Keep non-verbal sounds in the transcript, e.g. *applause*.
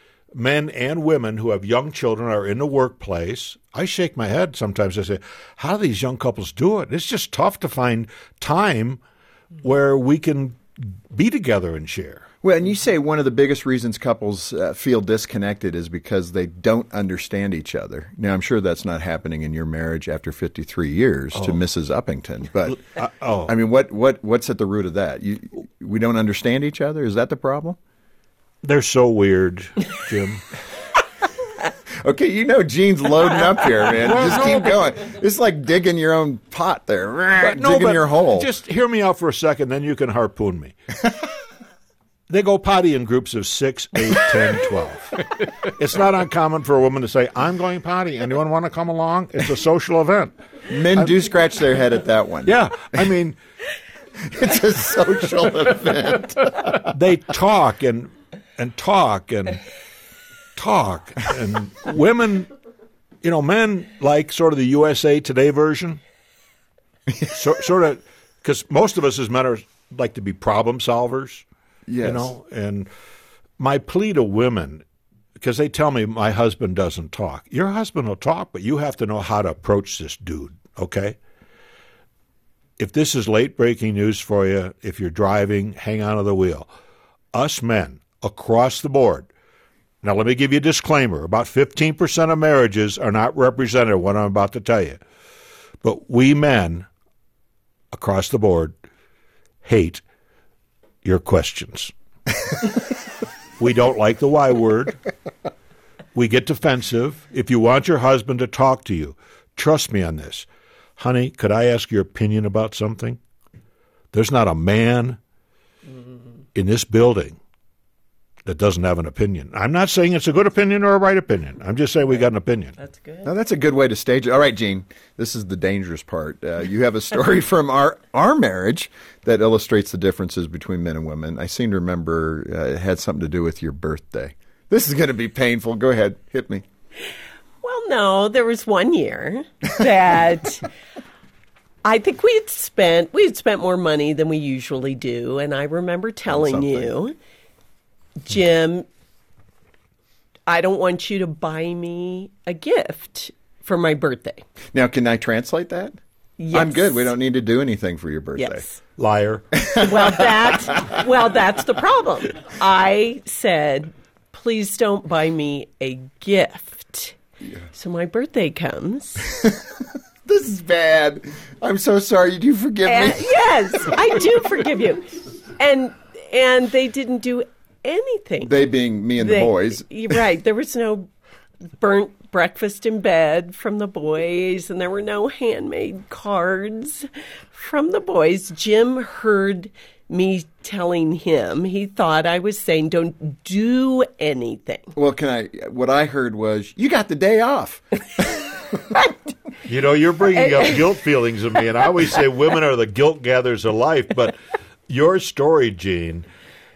men and women who have young children are in the workplace. I shake my head sometimes. I say, How do these young couples do it? It's just tough to find time where we can be together and share. Well, and you say one of the biggest reasons couples uh, feel disconnected is because they don't understand each other. Now, I'm sure that's not happening in your marriage after 53 years to Mrs. Uppington, *laughs* but Uh, oh. I mean, what what what's at the root of that? You, we don't understand each other. Is that the problem? They're so weird, Jim. *laughs* *laughs* Okay, you know Jean's loading up here, man. Just keep going. It's like digging your own pot there, digging your hole. Just hear me out for a second, then you can harpoon me. They go potty in groups of six, eight, *laughs* ten, twelve. it's not uncommon for a woman to say, I'm going potty. Anyone want to come along? It's a social event. Men do scratch their head at that one. Yeah. I mean, *laughs* it's a social event. they talk and and talk and talk and women you know men like sort of the USA Today version so, sort of because most of us as men are like to be problem solvers you Yes. know and my plea to women because they tell me my husband doesn't talk your husband will talk but you have to know how to approach this dude okay if this is late breaking news for you, if you're driving, hang on to the wheel. Us men across the board. Now, let me give you a disclaimer about 15% of marriages are not represented, what I'm about to tell you. But we men across the board hate your questions. we don't like the Y word. We get defensive. If you want your husband to talk to you, trust me on this. Honey, could I ask your opinion about something? There's not a man in this building that doesn't have an opinion. I'm not saying it's a good opinion or a right opinion. I'm just saying we got an opinion. That's good. Now that's a good way to stage it. All right, Jean, this is the dangerous part. Uh, you have a story *laughs* from our our marriage that illustrates the differences between men and women. I seem to remember uh, it had something to do with your birthday. This is going to be painful. Go ahead, hit me. Well, no, there was one year that *laughs* I think we had spent we had spent more money than we usually do, and I remember telling you, Jim, I don't want you to buy me a gift for my birthday. Now, can I translate that? Yes. I'm good. We don't need to do anything for your birthday. Yes. Liar. *laughs* Well, that well, that's the problem. I said, please don't buy me a gift. So my birthday comes. *laughs* This is bad. I'm so sorry. Do you forgive And, me? yes, I do forgive you. And and they didn't do anything. They being me and the boys. Right. There was no burnt breakfast in bed from the boys, and there were no handmade cards from the boys. Jim heard me telling him he thought I was saying, "Don't do anything." Well, can I? What I heard was you got the day off. *laughs* You know, you're bringing up *laughs* guilt feelings in me, and I always say women are the guilt gatherers of life. But your story, Jean,